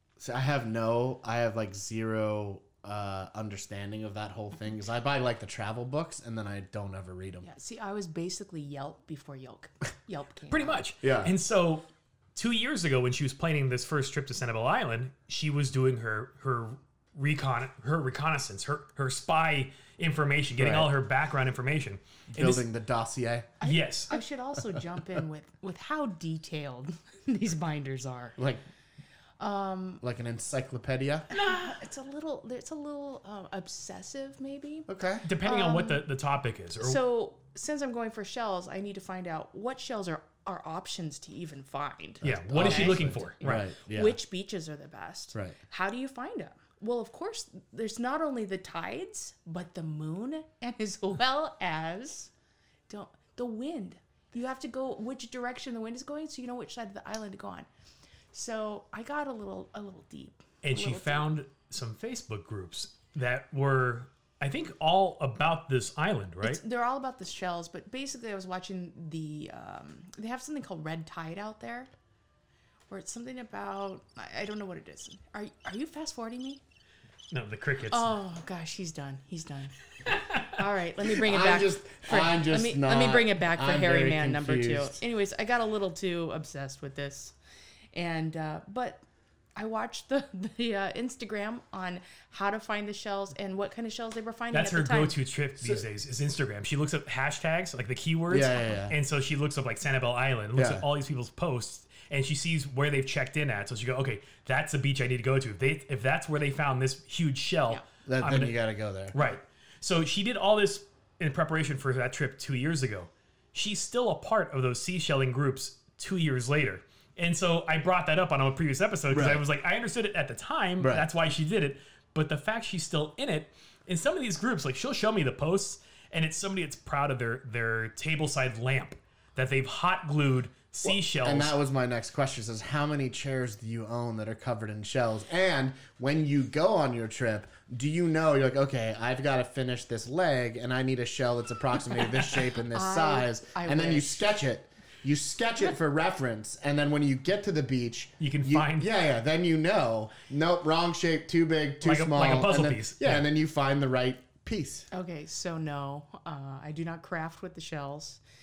So I have no, I have like zero uh, understanding of that whole thing because I buy like the travel books and then I don't ever read them. Yeah, see, I was basically Yelp before Yelp. Yelp came. Pretty much. Yeah. And so two years ago when she was planning this first trip to Sanibel Island, she was doing her her recon her reconnaissance, her her spy information, getting Right. all her background information. And this- Building the dossier, yes. I should also jump in with with how detailed these binders are. like, um, like an encyclopedia. It's a little it's a little uh, obsessive maybe. Okay. Depending on what the, the topic is or Um, So, since I'm going for shells, I need to find out what shells are are options to even find. yeah, what is she Okay. looking for? Right. Yeah. Which beaches are the best? Right. How do you find them? Well, of course, there's not only the tides, but the moon, and as well as don't the wind. You have to go which direction the wind is going, so you know which side of the island to go on. So I got a little a little deep. and she found some Facebook groups that were, I think, all about this island, right? They're all about the shells, but basically, I was watching the. Um, they have something called Red Tide out there, where it's something about I, I don't know what it is. Are are you fast forwarding me? no, the crickets. Oh gosh, he's done. He's done. All right, let me bring it I'm back. just- for- I'm just let me, let me not- bring it back for I'm Harry very Man number two. confused. Anyways, I got a little too obsessed with this, and uh, but I watched the the uh, Instagram on how to find the shells and what kind of shells they were finding. That's at her the time. go-to trip these days is Instagram. She looks up hashtags, like the keywords, Yeah, yeah, yeah. and so she looks up like Sanibel Island, looks Yeah. at all these people's posts, and she sees where they've checked in at. So she go, okay, that's the beach I need to go to. If they, if that's where they found this huge shell, Yeah. That, I'm then gonna- you gotta go there. Right. So she did all this in preparation for that trip two years ago. She's still a part of those seashelling groups two years later. And so I brought that up on a previous episode because I Right. was like, I understood it at the time. Right. That's why she did it. But the fact she's still in it, in some of these groups, like she'll show me the posts, and it's somebody that's proud of their their tableside lamp that they've hot glued seashells. And that was my next question: is how many chairs do you own that are covered in shells? And when you go on your trip, do you know you're like, okay, I've got to finish this leg, and I need a shell that's approximately this shape and this size, I and then you wish. sketch it. You sketch it for reference, and then when you get to the beach, You can find- Yeah, yeah. Then you know. Nope, wrong shape, too big, too Like a- small. like a and puzzle then- piece. Yeah, Yeah. and then you find the right piece. Okay, so no, uh, I do not craft with the shells,